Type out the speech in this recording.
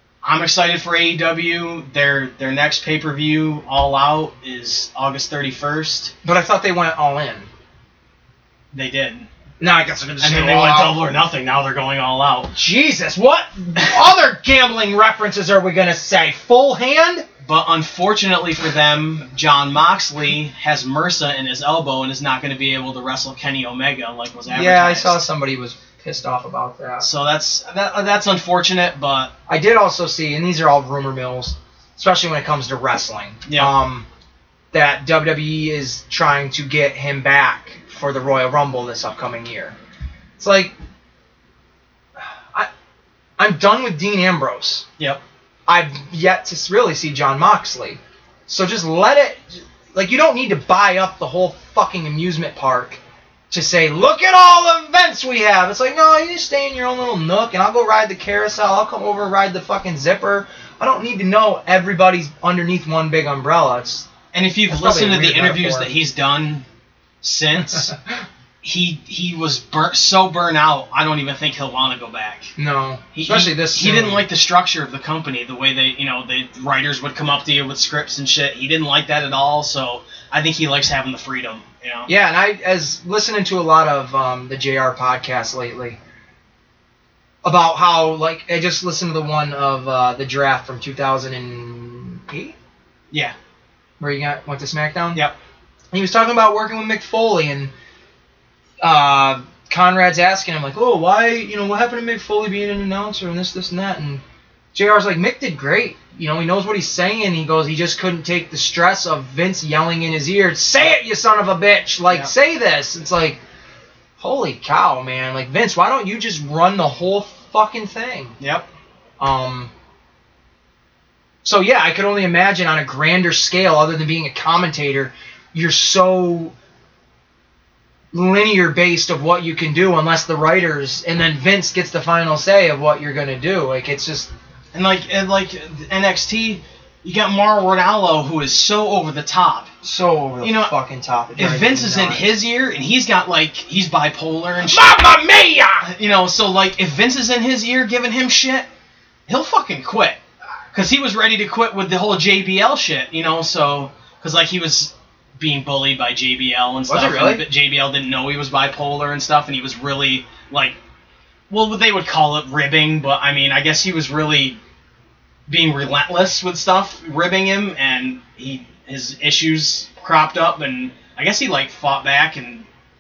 I'm excited for AEW. Their their next pay per view, All Out, is August 31st. But I thought they went all in. They did. Now I guess I'm gonna I say mean, they all went out. double or nothing. Now they're going All Out. Jesus, what other gambling references are we gonna say? Full hand? But unfortunately for them, John Moxley has MRSA in his elbow and is not going to be able to wrestle Kenny Omega like was advertised. Yeah, I saw somebody was pissed off about that. So that's that, that's unfortunate, but I did also see, and these are all rumor mills, especially when it comes to wrestling. Yeah. Um, that WWE is trying to get him back for the Royal Rumble this upcoming year. It's like, I, I'm done with Dean Ambrose. yep. I've yet to s- really see John Moxley. So just let it. Like, you don't need to buy up the whole fucking amusement park to say, look at all the events we have. It's like, no, you just stay in your own little nook and I'll go ride the carousel. I'll come over and ride the fucking zipper. I don't need to know everybody's underneath one big umbrella. It's, And if you've That's probably listened a to the weird interviews metaphor. that he's done since, he he was burnt so burnt out. I don't even think he'll want to go back. no. He, Especially he, this. He didn't soon. like the structure of the company, the way they you know the writers would come up to you with scripts and shit. He didn't like that at all. So I think he likes having the freedom. You know. Yeah, and I as listening to a lot of um, the JR podcasts lately about how like I just listened to the one of uh, the draft from 2008 Yeah. where he got went to SmackDown. Yep. And he was talking about working with Mick Foley, and uh, Conrad's asking him like, "Oh, why? You know, what happened to Mick Foley being an announcer and this, this, and that?" And JR's like, Mick did great. You know, he knows what he's saying. He goes, he just couldn't take the stress of Vince yelling in his ear, say it, you son of a bitch. Like, Yeah. say this. It's like, holy cow, man. Like, Vince, why don't you just run the whole fucking thing? Yep. Um, so yeah, I could only imagine on a grander scale, other than being a commentator, you're so linear based of what you can do, unless the writers and then Vince gets the final say of what you're gonna do. Like it's just And like and like NXT, you got Mauro Ronaldo who is so over the top. so over the You know, fucking top. It If drives Vince me is in nuts. his ear and he's got like he's bipolar and shit, Mamma mia! you know, so like if Vince is in his ear giving him shit, he'll fucking quit. Cause he was ready to quit with the whole JBL shit, you know. So, cause like he was being bullied by JBL and stuff. it really? and JBL didn't know he was bipolar and stuff, and he was really like, well, they would call it ribbing, but I mean, I guess he was really being relentless with stuff, ribbing him, and he his issues cropped up, and I guess he like fought back and